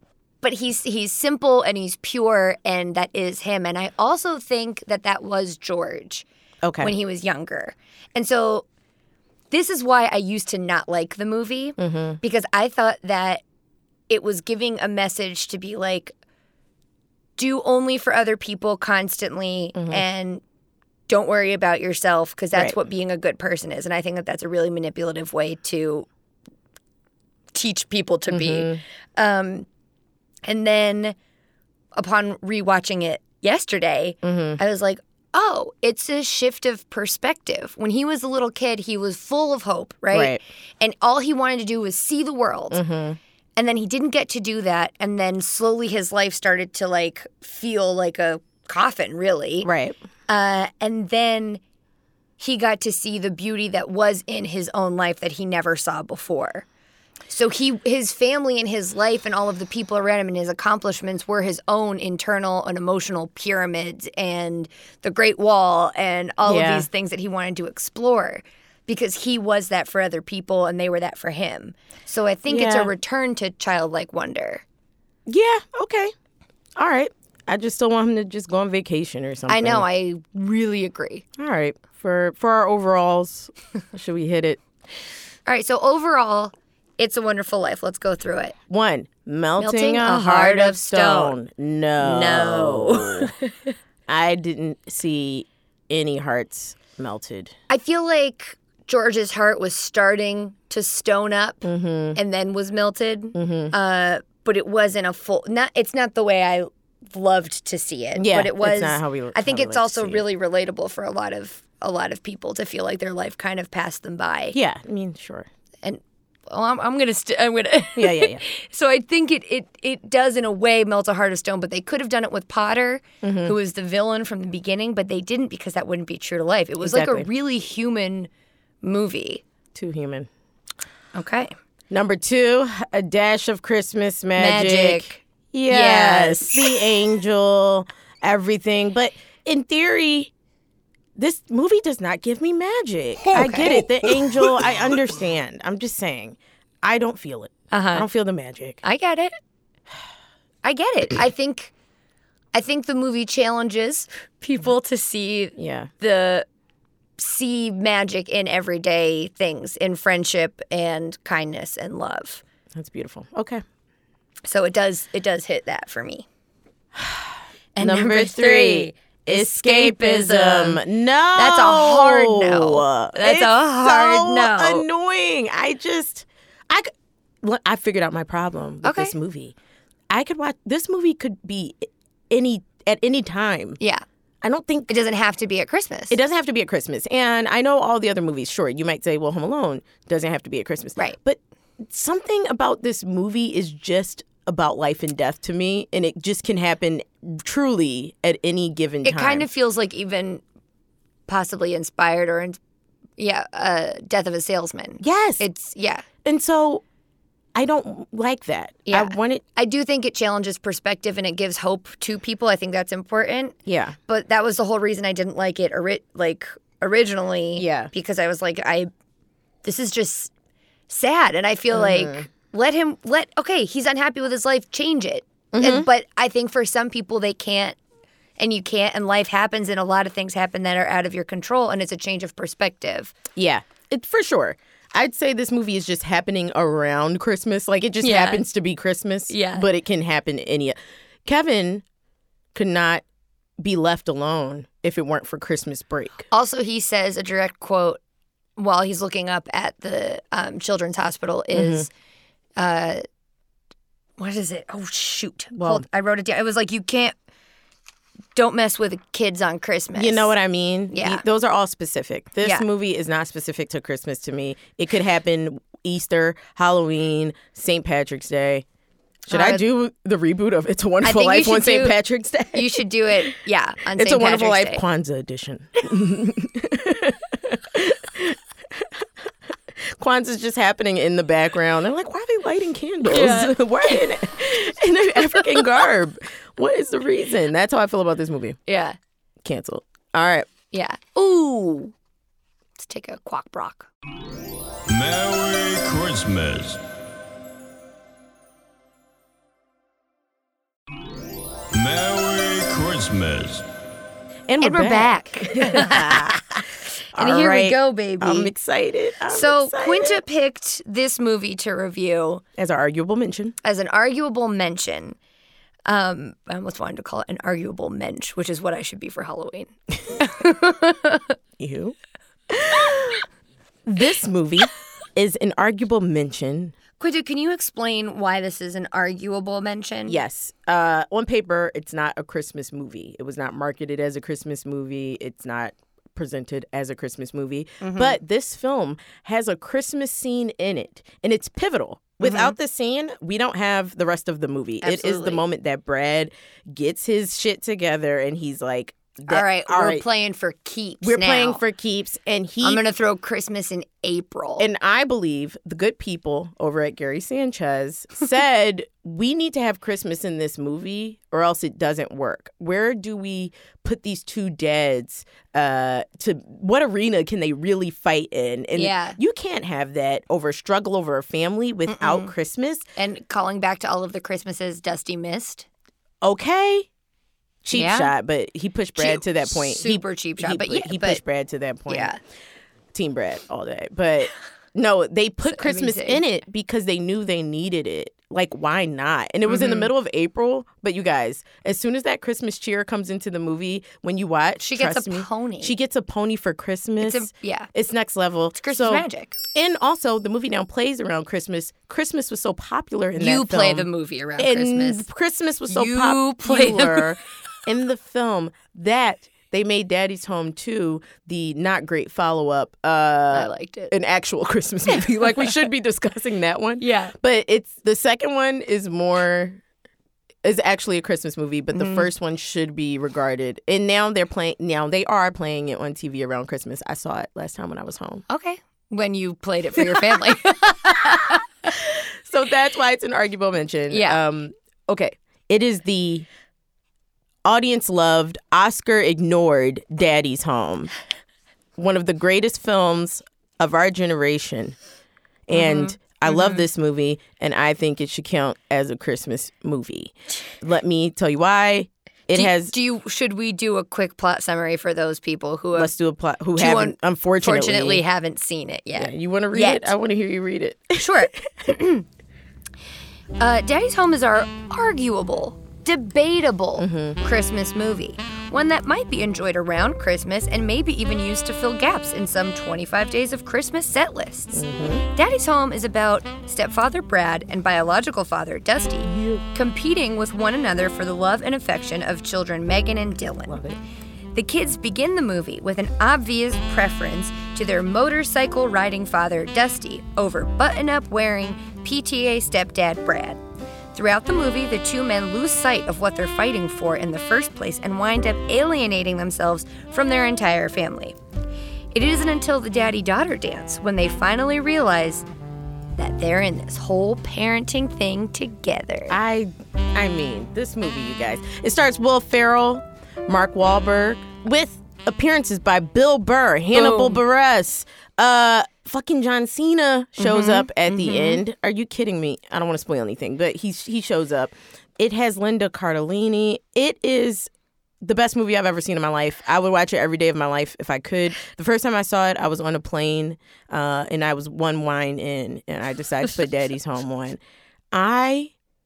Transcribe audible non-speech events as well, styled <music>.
but he's he's simple and he's pure, and that is him. And I also think that that was George. Okay. when he was younger. And so this is why I used to not like the movie Mm-hmm. because I thought that it was giving a message to be like, do only for other people constantly and don't worry about yourself because Mm-hmm. that's Right. what being a good person is. And I think that that's a really manipulative way to teach people to Mm-hmm. be. Um, and then upon rewatching it yesterday, Mm-hmm. I was like, oh, it's a shift of perspective. When he was a little kid, he was full of hope, right? Right. And all he wanted to do was see the world. And then he didn't get to do that. And then slowly his life started to like feel like a coffin, really. right. Uh, and then he got to see the beauty that was in his own life that he never saw before. So he, his family, and his life, and all of the people around him, and his accomplishments were his own internal and emotional pyramids, and the Great Wall, and all Yeah. of these things that he wanted to explore, because he was that for other people, and they were that for him. So I think it's Yeah. a return to childlike wonder. Yeah. Okay. All right. I just still want him to just go on vacation or something. I know. I really agree. All right. For for our overalls, should we hit it? All right. So overall, it's a wonderful life. Let's go through it. One, melting, Melting a, heart, of stone. No. No. I didn't see any hearts melted. <laughs> I feel like George's heart was starting to stone up Mm-hmm. and then was melted. Uh, but it wasn't a full. Not. It's not the way I loved to see it. Yeah, But it it's was. not how we- I think how we it's like to also see it. really relatable for a lot of a lot of people to feel like their life kind of passed them by. Yeah, I mean, sure. And well, I'm, I'm gonna, st- I'm gonna. <laughs> Yeah, yeah, yeah. so I think it, it it does in a way melt a heart of stone, but they could have done it with Potter, who was the villain from the beginning, but they didn't because that wouldn't be true to life. It was like a Exactly. really human movie. Too human. Okay. Number two, a dash of Christmas magic. Magic. Yes, Yes. the angel, everything. But in theory, this movie does not give me magic. I get it. The angel, I understand. I'm just saying, I don't feel it. I don't feel the magic. I get it. I get it. I think I think the movie challenges people to see Yeah. the see magic in everyday things in friendship and kindness and love. That's beautiful. Okay. So it does it does hit that for me. And No. That's a hard no. That's a It's hard so no. Annoying. I just I could, look, I figured out my problem with Okay. this movie. I could watch this movie could be any at any time. Yeah. I don't think It doesn't have to be at Christmas. it doesn't have to be at Christmas. And I know all the other movies, sure, you might say, well, Home Alone doesn't have to be at Christmas. Right. But something about this movie is just about life and death to me. And it just can happen truly at any given it time. kind of feels like even possibly inspired or in, yeah, uh, Death of a Salesman. Yes. It's yeah. and so I don't like that. Yeah. I want it. I do think it challenges perspective and it gives hope to people. I think that's important. Yeah. But that was the whole reason I didn't like it ori- like originally. Yeah. Because I was like, I this is just sad. And I feel like let him let okay, he's unhappy with his life, change it. And, but I think for some people they can't and you can't and life happens and a lot of things happen that are out of your control and it's a change of perspective. Yeah. It, for sure. I'd say this movie is just happening around Christmas. Like it just Yeah. happens to be Christmas. Yeah. But it can happen any. Kevin could not be left alone if it weren't for Christmas break. Also, he says a direct quote while he's looking up at the um, children's hospital Mm-hmm. is, uh, "What is it? Oh shoot! Well- Hold- I wrote it down. It was like you can't, don't mess with kids on Christmas. You know what I mean? Yeah. Y- Those are all specific. This Yeah. movie is not specific to Christmas to me. It could happen Easter, Halloween, St. Patrick's Day. Should I Uh, do the reboot of It's a Wonderful you Life on should St. do- Patrick's Day? You should do it. Yeah, on it's St. a Wonderful Patrick's Life Day. Kwanzaa edition. Kwanzaa's just happening in the background. I'm like, why are they lighting candles? <laughs> why are they in, in African garb? What is the reason? That's how I feel about this movie. Yeah, Canceled. All right. yeah. Ooh, let's take a quack brock. Merry Christmas. Merry Christmas. And we're, And we're <laughs> back. <laughs> and All here we right. go, baby. I'm excited. I'm so excited. Quinta picked this movie to review. as our arguable mention, as an arguable mention. Um, I almost wanted to call it an arguable mensch, which is what I should be for Halloween. <laughs> you. this movie is an arguable mention. Quinta, can you explain why this is an arguable mention? Yes, uh, on paper, it's not a Christmas movie. It was not marketed as a Christmas movie. It's not presented as a Christmas movie. Mm-hmm. But this film has a Christmas scene in it, and it's pivotal. Without the scene, we don't have the rest of the movie. It is the Mm-hmm. Absolutely. moment that Brad gets his shit together, and he's like, All right, all we're right, playing for keeps. We're now. playing for keeps, and he I'm gonna throw Christmas in April. and I believe the good people over at Gary <laughs> Sanchez said we need to have Christmas in this movie, or else it doesn't work. Where do we put these two dads? Uh, to what arena can they really fight in? And Yeah. you can't have that over struggle over a family without Christmas. and calling back to all of the Christmases Dusty missed. Okay. Cheap Yeah. shot, but he pushed Brad Cheap- to that point. He- super cheap shot, he, but pu- yeah, he but- pushed Brad to that point. Yeah. Team Brad all day. But no, <laughs> they put Christmas in amazing. it because they knew they needed it. Like, why not? And it was in the Mm-hmm. middle of April. But you guys, as soon as that Christmas cheer comes into the movie, when you watch, She gets trust a me, pony. She gets a pony for Christmas. It's a- yeah. It's next level. It's Christmas magic. And also, the movie now plays around Christmas. Christmas was so popular in You that play film the movie around and Christmas. <laughs> Christmas was so You play the- popular in the film that They made Daddy's Home 2 the not great follow up. Uh, I liked it. an actual <laughs> Christmas <laughs> movie. like we should be discussing that one. Yeah. But it's the second one is more is actually a Christmas movie, but Mm-hmm. the first one should be regarded. And now they're playing now they are playing it on TV around Christmas. I saw it last time when I was home. Okay. When you played <laughs> it for your family. So that's why it's an arguable mention. Yeah. Um okay. It is the audience loved, Oscar ignored Daddy's Home. One of the greatest films of our generation. And Mm-hmm. I love this movie and I think it should count as a Christmas movie. Let me tell you why. It do, you- has do you should we do a quick plot summary for those people who have let's do a plot who do haven't un- unfortunately, fortunately haven't seen it yet? Yeah, you want to read Yet. it? I want to hear you read it. <laughs> Sure. <clears throat> uh, Daddy's Home is our arguable, debatable Mm-hmm. Christmas movie. One that might be enjoyed around Christmas and maybe even used to fill gaps in some 25 days of Christmas set lists. Mm-hmm. Daddy's Home is about stepfather Brad and biological father Dusty competing with one another for the love and affection of children Megan and Dylan. The kids begin the movie with an obvious preference to their motorcycle riding father, Dusty, over button up wearing PTA stepdad, Brad. Throughout the movie, the two men lose sight of what they're fighting for in the first place and wind up alienating themselves from their entire family. It isn't until the daddy daughter dance when they finally realize that they're in this whole parenting thing together. I I mean, this movie, you guys. It starts Will Ferrell, Mark Wahlberg, with appearances by Bill Burr, Hannibal Buress, uh fucking John Cena shows up at the end. Are you kidding me? I don't want to spoil anything, but he he shows up. It has Linda Cardellini. It is the best movie I've ever seen in my life. I would watch it every day of my life if I could. The first time I saw it, I was on a plane uh, and I was one wine in, and I decided to put Daddy's Home on. I